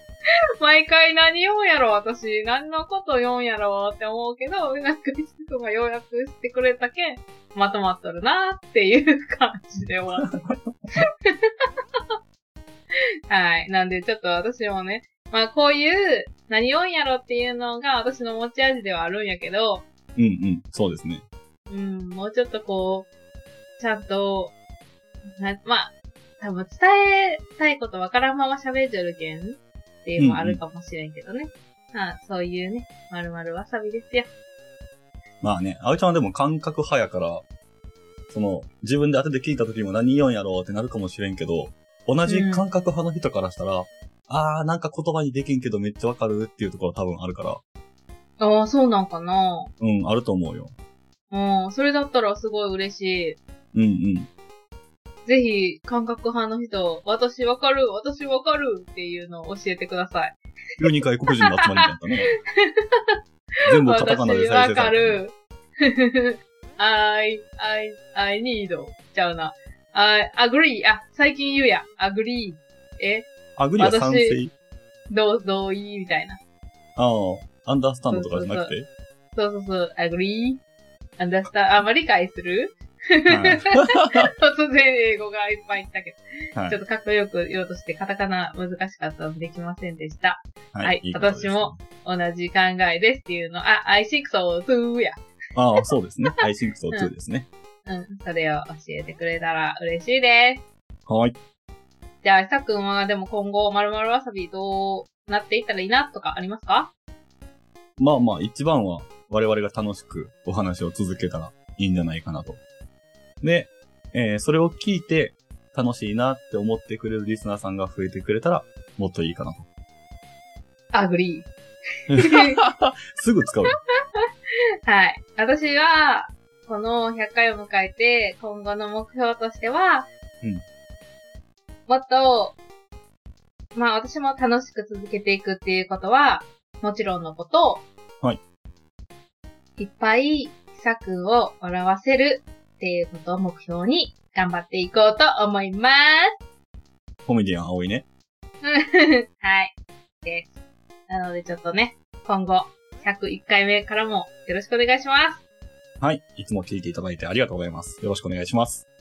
毎回何読んやろう私、何のこと読んやろうって思うけど、なんか一人が要約してくれたけん、まとまっとるなっていう感じでは。はい。なんで、ちょっと私もね、まあこういう、何読んやろっていうのが私の持ち味ではあるんやけど、うんうん。そうですね。うん、もうちょっとこう、ちゃんと、なまあ、多分伝えたいことわからんまま喋っちゃるけんっていうのもあるかもしれんけどね。まあ、そういうね、まるまるわさびですよ。まあね、あおいちゃんはでも感覚派やから、その、自分で当てて聞いた時も何言うんやろうってなるかもしれんけど、同じ感覚派の人からしたら、あーなんか言葉にできんけどめっちゃわかるっていうところ多分あるから、ああ、そうなんかなうん、あると思うよ。うん、それだったらすごい嬉しい。うんうん。ぜひ、感覚派の人、私わかる、私わかるっていうのを教えてください。急に外国人の集まりみたいになったね。全部カタカナ私で再わ生さかれた。る。I, I, I need. ちゃうな。I agree. あ、最近言うや。agree. えアグリは賛成どう、同意みたいな。ああ、アンダースタンドとかじゃなくてそうそうそう。agree. understand. あ、まあ、理解するは 突然英語がいっぱい言ったけど。いはちょっとかっこよく言おうとして、カタカナ難しかったのでできませんでした。い。はいいいことですね私も。同じ考えですっていうの。あ、I think so too や。ああ、そ うですね。I think so う too んですね。うん、それを教えてくれたら嬉しいです。はい。じゃあ、久くんはでも今後、まるまるわさびどうなっていったらいいなとかありますかまあまあ、一番は我々が楽しくお話を続けたらいいんじゃないかなと。で、えーそれを聞いて楽しいなって思ってくれるリスナーさんが増えてくれたらもっといいかなと。アグリー。 すぐ使うよ。はい。私は、この100回を迎えて、今後の目標としては、うんもっと、まあ私も楽しく続けていくっていうことは、もちろんのこと、はい。いっぱい、さくんを笑わせるっていうことを目標に頑張っていこうと思いまコメディアン葵ね。す。 はい。です。なのでちょっとね、今後、101回目からもよろしくお願いします。はい。いつも聞いていただいてありがとうございます。よろしくお願いします。